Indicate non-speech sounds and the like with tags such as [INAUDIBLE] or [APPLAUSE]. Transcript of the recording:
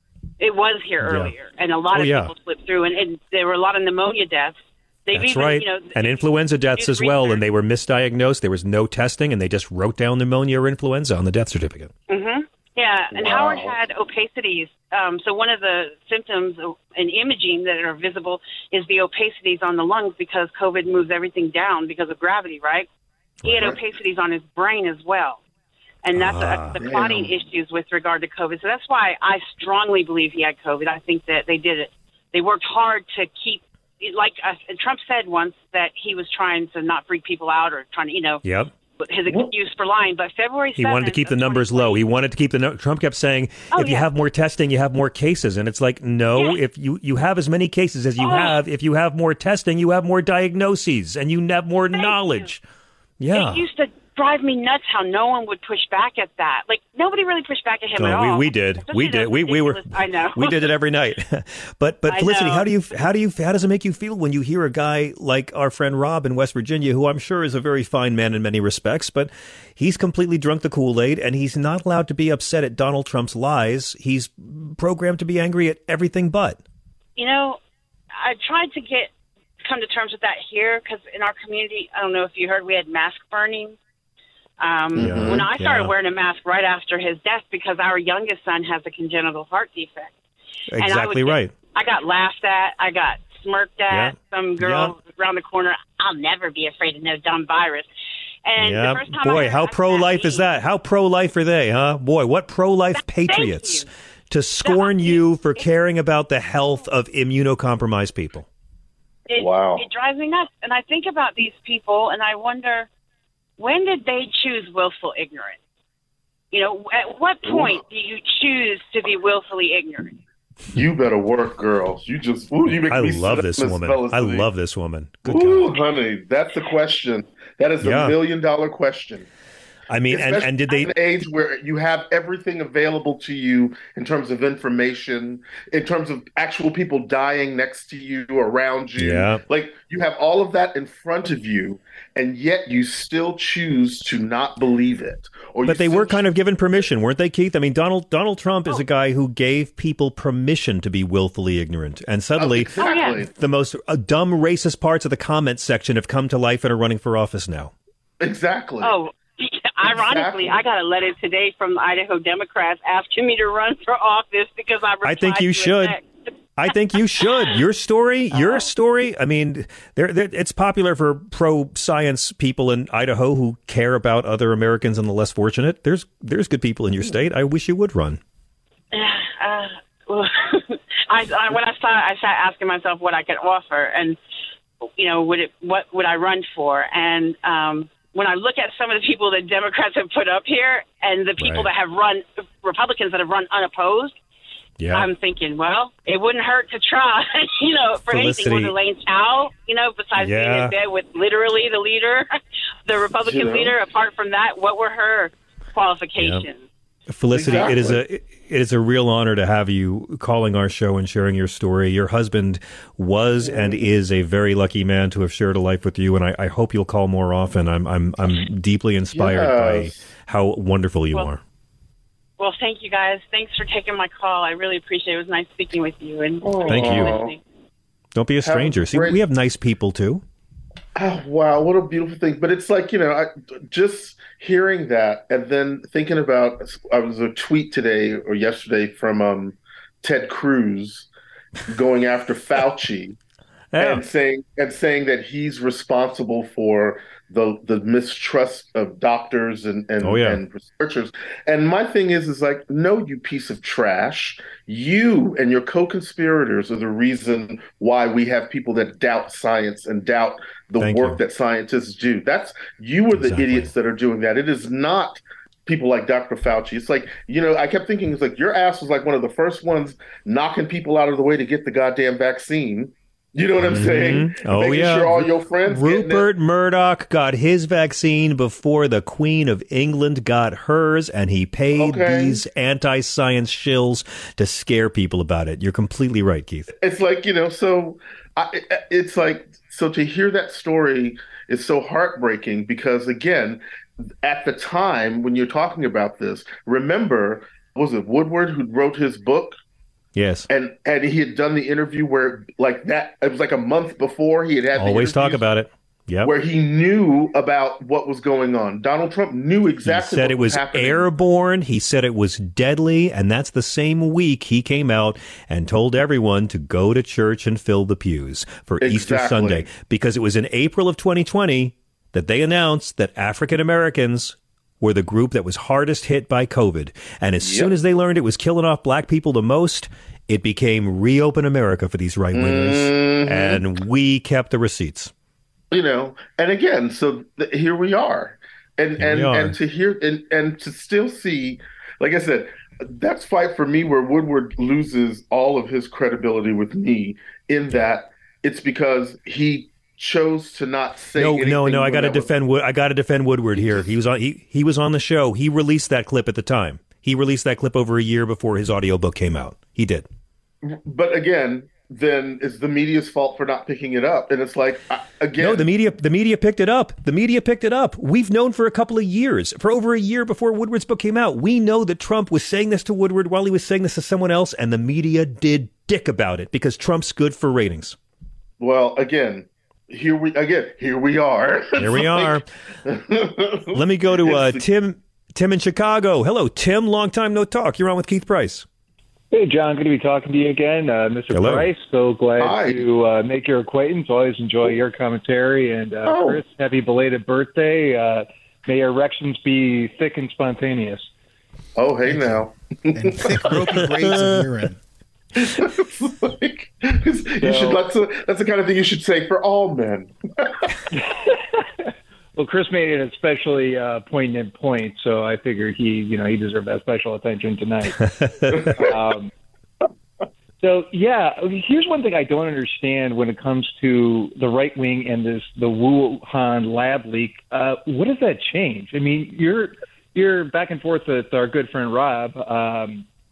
It was here Yeah. earlier, and a lot Oh, of yeah. people slipped through, and, and there were a lot of pneumonia deaths. They've That's even, right. You know, and influenza deaths as well, and they were misdiagnosed. There was no testing, and they just wrote down pneumonia or influenza on the death certificate. Mm-hmm. Yeah, and Wow. Howard had opacities. Um, so one of the symptoms of- in imaging that are visible is the opacities on the lungs because COVID moves everything down because of gravity, right? He had opacities on his brain as well. And that's Ah. uh, the clotting issues with regard to COVID. So that's why I strongly believe he had COVID. I think that they did it. They worked hard to keep, like uh, Trump said once, that he was trying to not freak people out or trying to, you know, Yep. his excuse for lying. But February 7th, He wanted to keep the numbers low. He wanted to keep the. No- Trump kept saying, Oh, "If you have more testing, you have more cases." And it's like, no. If you you have as many cases as you Oh. have, if you have more testing, you have more diagnoses, and you have more knowledge. Yeah. It used to drive me nuts how no one would push back at that. Like nobody really pushed back at him Oh, at we, all. we did. Especially We did. We, we were. I know. We did it every night. [LAUGHS] but but Felicity, how do you how do you how does it make you feel when you hear a guy like our friend Rob in West Virginia, who I'm sure is a very fine man in many respects, but he's completely drunk the Kool Aid and he's not allowed to be upset at Donald Trump's lies. He's programmed to be angry at everything but. You know, I tried to get come to terms with that here because in our community, I don't know if you heard, we had mask burning. Um, Yeah. When I started Yeah. wearing a mask right after his death, because our youngest son has a congenital heart defect. And I would Exactly get- right. I got laughed at. I got smirked at. Yeah. Some girl around the corner. I'll never be afraid of no dumb virus. And yeah, the first time boy, heard how pro life is that? How pro life are they, huh? Boy, what pro life patriots to scorn you for caring about the health of immunocompromised people. It, Wow. It drives me nuts. And I think about these people and I wonder when did they choose willful ignorance? You know, at what point do you choose to be willfully ignorant? You better work, girls. You just ooh, you make I me love this woman. I love this woman. Good Ooh, honey, that's the question. That is the Yeah. million dollar question. I mean, and, and did they? in an age where you have everything available to you in terms of information, in terms of actual people dying next to you, around you. Yeah. Like you have all of that in front of you, and yet you still choose to not believe it. Or But they were kind of given permission, weren't they, Keith? I mean, Donald Donald Trump Oh. is a guy who gave people permission to be willfully ignorant, and suddenly, exactly. the most uh, dumb racist parts of the comments section have come to life and are running for office now. Exactly. Oh, ironically, Exactly. I got a letter today from Idaho Democrats asking me to run for office because I. I think you should. I think you should. Your story, [LAUGHS] Uh-huh. your story. I mean, there, there, it's popular for pro science people in Idaho who care about other Americans and the less fortunate. There's there's good people in your state. I wish you would run. [SIGHS] Uh, well, [LAUGHS] I, I when I started, I started asking myself what I could offer, and you know, would it what would I run for? And um, when I look at some of the people that Democrats have put up here, and the people Right. that have run Republicans that have run unopposed, Yeah. I'm thinking, well, it wouldn't hurt to try, [LAUGHS] you know, for Felicity. anything. Was Elaine Chao, you know, besides being in bed with literally the leader, [LAUGHS] the Republican You know. leader. Apart from that, what were her qualifications? Felicity, it is a it is a real honor to have you calling our show and sharing your story. Your husband was and is a very lucky man to have shared a life with you, and I, I hope you'll call more often. I'm I'm I'm deeply inspired Yes. by how wonderful you Well, are. Well, thank you guys. Thanks for taking my call. I really appreciate it. It was nice speaking with you. And Thank you. listening. Don't be a Have stranger. See, great- we have nice people too. Oh, wow, what a beautiful thing. But it's like, you know, I, just hearing that and then thinking about, I was a tweet today or yesterday from um, Ted Cruz going after Fauci [LAUGHS] and saying and saying that he's responsible for the the mistrust of doctors and and, Oh, yeah. and researchers. And my thing is is like, no, you piece of trash. You and your co-conspirators are the reason why we have people that doubt science and doubt the Thank work you. that scientists do. That's you are the idiots that are doing that. It is not people like Dr. Fauci. It's like, you know, I kept thinking it's like your ass was like one of the first ones knocking people out of the way to get the goddamn vaccine. You know what I'm saying? Mhm. Oh Making yeah, sure all your friends. Rupert Murdoch got his vaccine before the Queen of England got hers, and he paid Okay. these anti-science shills to scare people about it. You're completely right, Keith. It's like you know, so I, it's like so to hear that story is so heartbreaking because again, at the time when you're talking about this, remember was it Woodward who wrote his book? Yes, and and he had done the interview where like that it was like a month before he had had the always talk about it. Yeah. where he knew about what was going on. Donald Trump knew exactly. He said it was happening. airborne. He said it was deadly. And that's the same week he came out and told everyone to go to church and fill the pews for Easter Sunday because it was in April of 2020 that they announced that African Americans were the group that was hardest hit by COVID. And as soon as they learned it was killing off black people the most, it became reopen America for these right wingers. Mhm. And we kept the receipts. you know and again so th- here we are and Here and are. and to hear and and to still see like i said that's fight for me where woodward loses all of his credibility with me in that it's because he chose to not say no, no, no. I got to defend. Wood. I got to defend Woodward here. He was on. He he was on the show. He released that clip at the time. He released that clip over a year before his audiobook came out. He did. but again then it's the media's fault for not picking it up and it's like again No, the media. The media picked it up. The media picked it up. We've known for a couple of years, for over a year before Woodward's book came out. We know that Trump was saying this to Woodward while he was saying this to someone else, and the media did dick about it because Trump's good for ratings. well again here we again here we are [LAUGHS] Here we are. [LAUGHS] Let me go to uh, Tim. Tim in Chicago. Hello, Tim. Long time no talk. You're on with Keith Price. Hey, John. Good to be talking to you again, uh, Mr. Hello. Price. So glad Hi. to uh, make your acquaintance. Always enjoy your commentary. And uh, Oh. Chris, happy belated birthday. Uh, may your erections be thick and spontaneous. oh hey now and thick ropey braids of urine. [LAUGHS] like, you should that's, a, that's the kind of thing you should say for all men [LAUGHS] Well, Chris made it a especially uh, poignant point, so I figured he, you know, he deserved that special attention tonight. [LAUGHS] um, So yeah, here's one thing I don't understand when it comes to the right wing and this the Wuhan lab leak. Uh, what does that change? I mean, you're you're back and forth with our good friend Rob. Um,